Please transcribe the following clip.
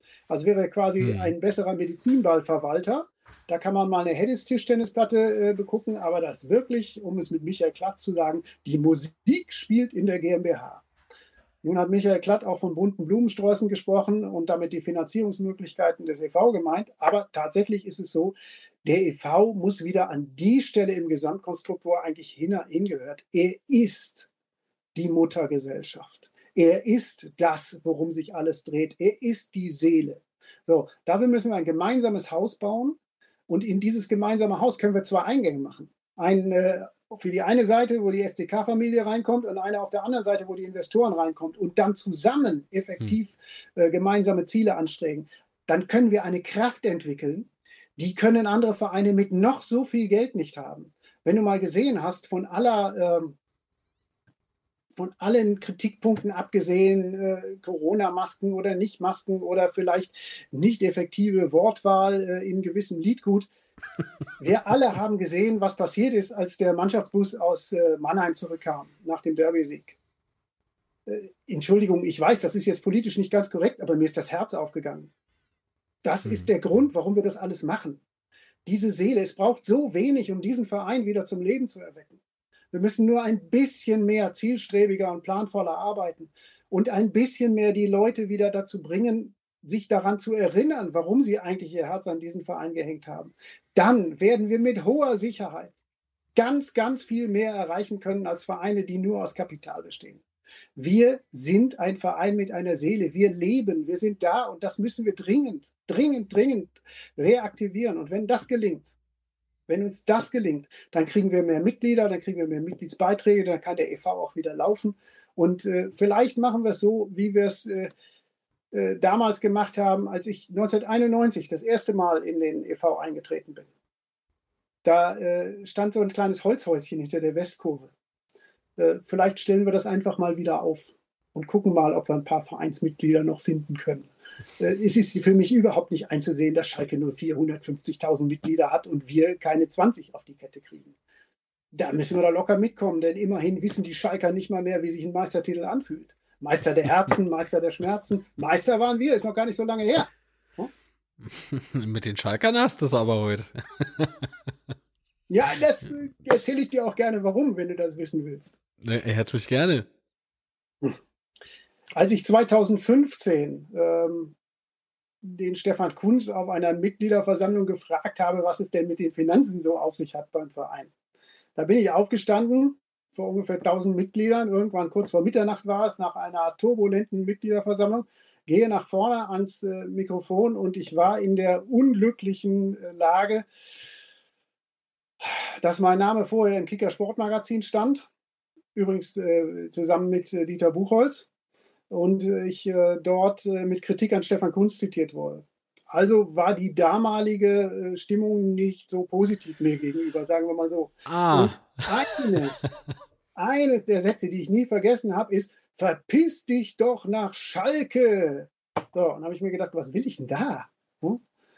als wäre er quasi mhm. ein besserer Medizinballverwalter. Da kann man mal eine Hedis-Tischtennisplatte äh, begucken, aber das wirklich, um es mit Michael Klatz zu sagen, die Musik spielt in der GmbH. Nun hat Michael Klatt auch von bunten Blumensträußen gesprochen und damit die Finanzierungsmöglichkeiten des EV gemeint. Aber tatsächlich ist es so, der EV muss wieder an die Stelle im Gesamtkonstrukt, wo er eigentlich hingehört. Er ist die Muttergesellschaft. Er ist das, worum sich alles dreht. Er ist die Seele. So, dafür müssen wir ein gemeinsames Haus bauen. Und in dieses gemeinsame Haus können wir zwei Eingänge machen. Ein äh, für die eine Seite, wo die FCK-Familie reinkommt und eine auf der anderen Seite, wo die Investoren reinkommt und dann zusammen effektiv hm. äh, gemeinsame Ziele anstreben, dann können wir eine Kraft entwickeln, die können andere Vereine mit noch so viel Geld nicht haben. Wenn du mal gesehen hast, von aller ähm, von allen Kritikpunkten abgesehen, äh, Corona-Masken oder Nicht-Masken oder vielleicht nicht effektive Wortwahl äh, in gewissem Liedgut, wir alle haben gesehen, was passiert ist, als der Mannschaftsbus aus äh, Mannheim zurückkam nach dem Derby-Sieg. Äh, Entschuldigung, ich weiß, das ist jetzt politisch nicht ganz korrekt, aber mir ist das Herz aufgegangen. Das mhm. ist der Grund, warum wir das alles machen. Diese Seele, es braucht so wenig, um diesen Verein wieder zum Leben zu erwecken. Wir müssen nur ein bisschen mehr zielstrebiger und planvoller arbeiten und ein bisschen mehr die Leute wieder dazu bringen, sich daran zu erinnern, warum sie eigentlich ihr Herz an diesen Verein gehängt haben, dann werden wir mit hoher Sicherheit ganz, ganz viel mehr erreichen können als Vereine, die nur aus Kapital bestehen. Wir sind ein Verein mit einer Seele. Wir leben, wir sind da und das müssen wir dringend, dringend, dringend reaktivieren. Und wenn das gelingt, wenn uns das gelingt, dann kriegen wir mehr Mitglieder, dann kriegen wir mehr Mitgliedsbeiträge, dann kann der EV auch wieder laufen. Und äh, vielleicht machen wir es so, wie wir es äh, äh, damals gemacht haben, als ich 1991 das erste Mal in den EV eingetreten bin. Da äh, stand so ein kleines Holzhäuschen hinter der Westkurve. Äh, vielleicht stellen wir das einfach mal wieder auf und gucken mal, ob wir ein paar Vereinsmitglieder noch finden können. Äh, es ist für mich überhaupt nicht einzusehen, dass Schalke nur 450.000 Mitglieder hat und wir keine 20 auf die Kette kriegen. da müssen wir da locker mitkommen, denn immerhin wissen die Schalker nicht mal mehr, wie sich ein Meistertitel anfühlt. Meister der Herzen, Meister der Schmerzen. Meister waren wir, ist noch gar nicht so lange her. Hm? Mit den Schalkern hast du es aber heute. ja, das äh, erzähle ich dir auch gerne, warum, wenn du das wissen willst. Herzlich gerne. Als ich 2015 ähm, den Stefan Kunz auf einer Mitgliederversammlung gefragt habe, was es denn mit den Finanzen so auf sich hat beim Verein. Da bin ich aufgestanden vor ungefähr 1000 Mitgliedern, irgendwann kurz vor Mitternacht war es, nach einer turbulenten Mitgliederversammlung, gehe nach vorne ans äh, Mikrofon und ich war in der unglücklichen äh, Lage, dass mein Name vorher im Kicker Sportmagazin stand, übrigens äh, zusammen mit äh, Dieter Buchholz. Und äh, ich äh, dort mit Kritik an Stefan Kunz zitiert wurde. Also war die damalige Stimmung nicht so positiv mir gegenüber, sagen wir mal so. Ah. Und eines, eines der Sätze, die ich nie vergessen habe, ist: Verpiss dich doch nach Schalke. So, und habe ich mir gedacht, was will ich denn da? Hm?